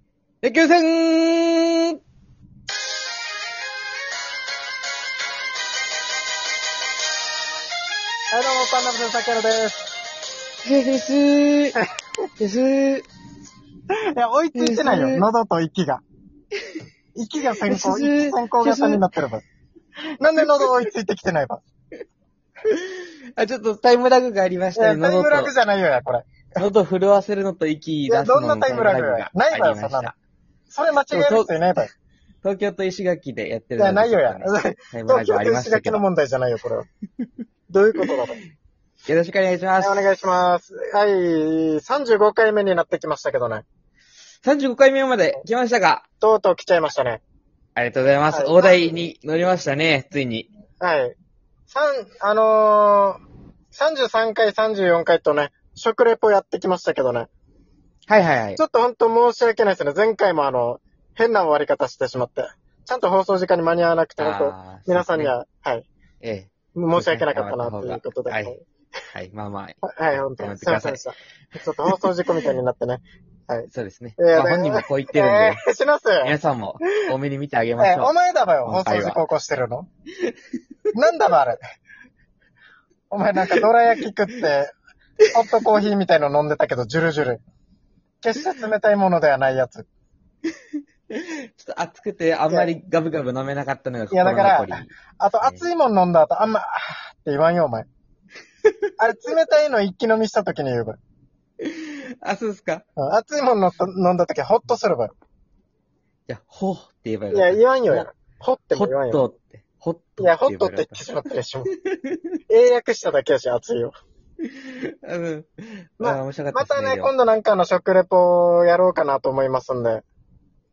野球戦はいどうも、バンダム戦さっです。ですですいや、追いついてないえよ、ー喉と息 が。息が先行、えー息先行型になってる分。なんで喉追いついてきてない分。 あ、ちょっとタイムラグがありましいたや、ね。タイムラグじじゃないよや、これ。ゃ。喉震わせるのと息い出や、すのどんのなタイムラグがないわあよ、りそまんなのした。。それ間違える人いない分。東京と石垣でやってるいやないよやのがタイム東ラグ京ありとま石したけ垣ど。のよ問題じゃないよ、これは。どういうことだと。 はい、ろしくお願いしますお。願いします。はい、35回目になってきましたけどね。 35回目まで来ましたかとうとう来ちゃいましたね。ありがとうございます。はい大台に乗りましたね、ついに。はい。三、あのー、33回、34回とね、食レポやってきましたけどね。はいはいはいち。ょっとほんと申し訳ないですね。前回もあの、変な終わり方してしまって。ちゃんと放送時間に間に合わなくて、ほんと、あー皆さんに。そうは、はい。ですね申し訳なかったな、ということで。ははいい、ええ。はい、まあまあ、はい、ほんと。頑張ってすいくませださんいでした。ちょっと放送事故みたいになって ね。そうですね。いやまあ本人もこう言ってるんでえ。ー、しますよ。皆さんも、多めに見てあげましえーょおう。前だばよ、放今送回は事故起こしてるの。なんだばあれ。お前なんかドラ焼き食って、ホットコーヒーみたいの飲んでたけど、ジュルジュル。決して冷たいものではないやつ。ちょっと暑くて、あんまりガブガブ飲めなかったのがいや心だ残かり。らあと、熱いもん飲んだ後、あんま、あーって言わんよ、お 前。あれ、冷たいの一気飲みした時に言うばよ。 あ、そうですかうん熱いもんの飲んだ時、ホッとするばよ。じゃあ、ほうって言えばよいかった。や、言わんよや。ほってほも言わんよ。っとって。ほっといや、ほっとって言言えばっよかてしまったで しょ。英訳しただけやし、熱いよ。たうん。まあまあ、面白かまったたですね。ね、では今度なんかあの食レポやろうかなと思いますんで。